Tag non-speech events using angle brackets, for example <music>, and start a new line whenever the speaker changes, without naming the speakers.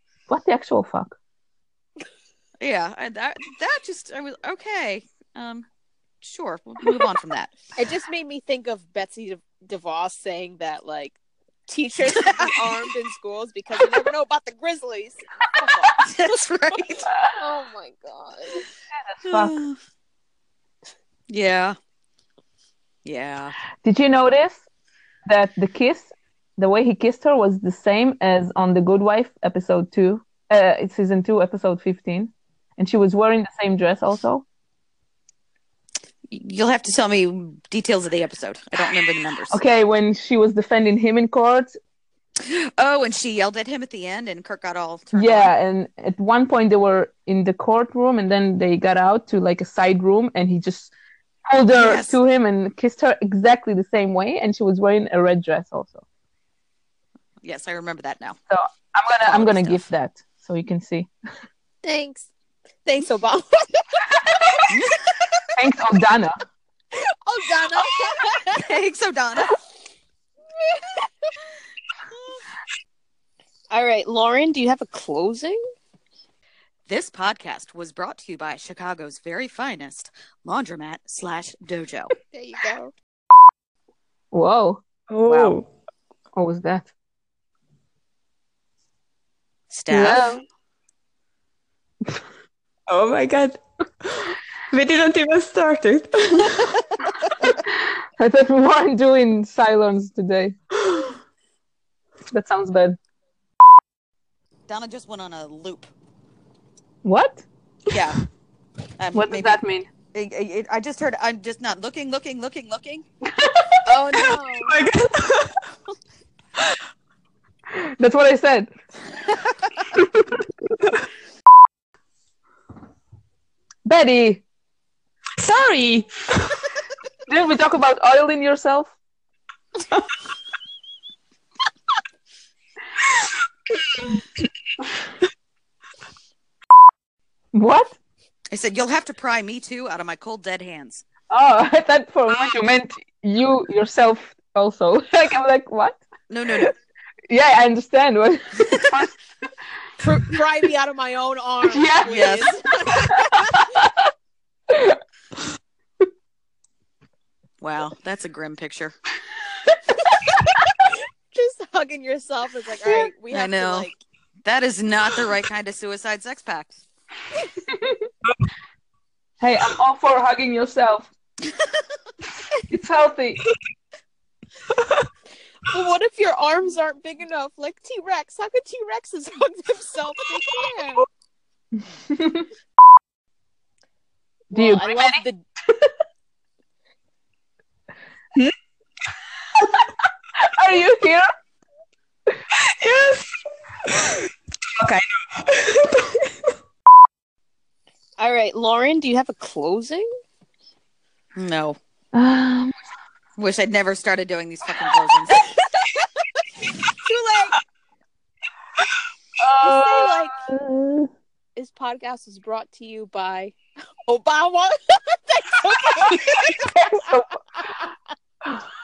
What the actual fuck?
yeah. I, that that just I was okay. Um, sure, we'll move on from that.
It just made me think of Betsy De- DeVos saying that like teachers should <laughs> be armed in schools because you never know about the Grizzlies. Fuck off.
<laughs> That's right.
<laughs>
Uh,
oh my god.
Fuck.
yeah, yeah.
Did you notice that the kiss, the way he kissed her, was the same as on the Good Wife episode two, uh, it's season two, episode fifteen, and she was wearing the same dress also.
You'll have to tell me details of the episode. I don't remember the numbers.
Okay, when she was defending him in court,
Oh, and she yelled at him at the end, and Kirk got all turned
yeah, and at one point they were in the courtroom, and then they got out to like a side room, and he just pulled her
Yes.
to him and kissed her exactly the same way, and she was wearing a red dress also.
Yes, I remember that now. <laughs>
I'm gonna, I'm
Quality
gonna
stuff.
give that so you can see.
Thanks. Thanks, Obama. <laughs>
Thanks, Aldana.
oh, Donna.
Thanks, O'Donnell.
All right, Lauren, do you have a closing?
This podcast was brought to you by Chicago's very finest laundromat slash
<laughs>
dojo.
There you go.
Whoa,
Oh.
Wow. what was that?
Staff,
Oh my god. We didn't even start it.
I thought we weren't doing silence today. That sounds bad.
Donna just went on a
<laughs>
loop.
What?
Yeah. Um,
What
maybe-
does that mean?
I- I, I- I just heard. I'm just not looking, looking, looking, looking.
Oh no. <laughs>
Oh my god.
That's what I <laughs> said. Betty,
Sorry.
didn't we talk about oil in <laughs> yourself? what?
I said, "You'll have to pry me too out of my cold dead hands."
Oh, <laughs> I thought for a moment you meant you yourself also. <laughs> like I'm like, what?
No, no, no.
Yeah, I understand. What? <laughs>
Pr- pry me out of my own arms.
Yeah.
please. <laughs>
Yes. Wow, that's a grim picture.
Just hugging yourself is like, all right, we
I
have
know.
to like
That is not the right kind of suicide sex pact.
Hey, I'm all for hugging <laughs> yourself. it's healthy.
But what if your arms aren't big enough? Like T Rex. How could T Rexes <laughs> hug themselves? They can.
Do you
Well, I love the
are you here?
Yes.
All right, Lauren, do you have a closing?
No,
Um,
wish I'd never started doing these fucking <laughs> closings.
Too late.
uh,
This podcast is brought to you by <laughs> Obama. <laughs> That's okay.